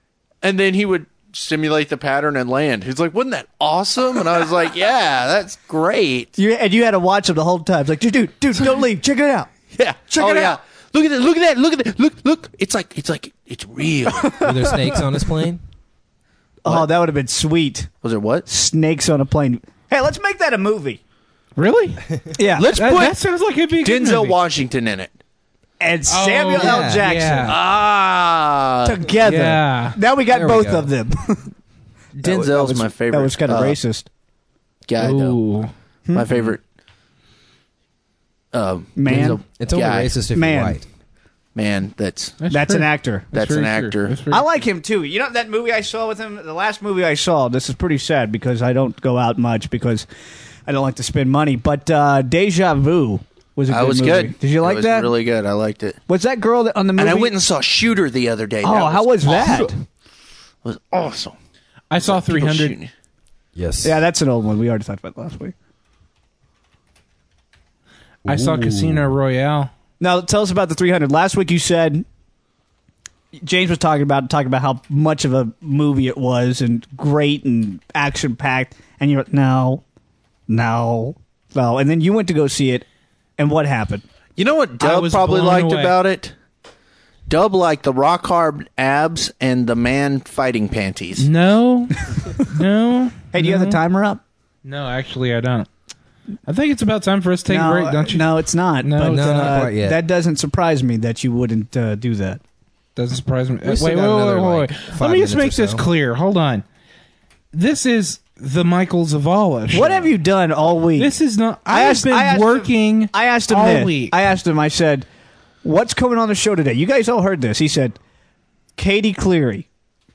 And then he would simulate the pattern and land. He's like, wasn't that awesome? And I was like, yeah, that's great. You and you had to watch him the whole time. It's like, dude, dude, dude, don't leave. Check it out. Yeah. Check oh, it yeah. out. Look at that. Look at that. Look at that. Look, look. It's like, it's like, it's real. Were there snakes on his plane? Oh, that would have been sweet. was it what? Snakes on a plane. Hey, let's make that a movie. Really? Yeah, Let's That, that put sounds like it'd be a good Denzel movie. Washington in it. and Samuel yeah, L. Jackson Oh, Uh, Yeah. Ah. together. Yeah. Now we got There we both go. of them. Denzel's my favorite. That was kind of uh, racist. Guy, though. Ooh. My favorite. Um, Man. Denzel It's only guy. racist if Man. you're white. Man, that's That's an pretty- actor. that's an very true. actor. That's very- I like him too. You know that movie I saw with him? The last movie I saw. This is pretty sad because I don't go out much because I don't like to spend money. But uh, Deja Vu was a good I was movie. good. Did you like it was that? Really good. I liked it. was that girl that on the movie? And I went and saw Shooter the other day. Oh, how was that? was awesome. I saw 300. Shooting. Yes. Yeah, that's an old one. We already talked about it last week. I saw Casino Royale. Now tell us about the 300. Last week you said James was talking about talking about how much of a movie it was and great and action packed, and you're like, no, no, no, and then you went to go see it, and what happened? You know what I Dub was probably blown liked away. about it? Dub liked the rock hard abs and the man fighting Mm. panties. No. no. Hey, do you have Mm-hmm. the timer up? No, actually, I don't. I think it's about time for us to take no, a break, don't you? No, it's not. No, but, it's uh, not quite yet. That doesn't surprise me that you wouldn't uh, do that. Doesn't surprise me. Uh, still wait, wait, got wait, another, wait, like, wait. five Let me just minutes make or this so. clear. Hold on. This is the Michael Zavala show. What have you done all week? This is not. I I, asked- have been I asked him- working. I asked him all this. week. I asked him. I said, "What's coming on the show today?" You guys all heard this. He said, "Katie Cleary,"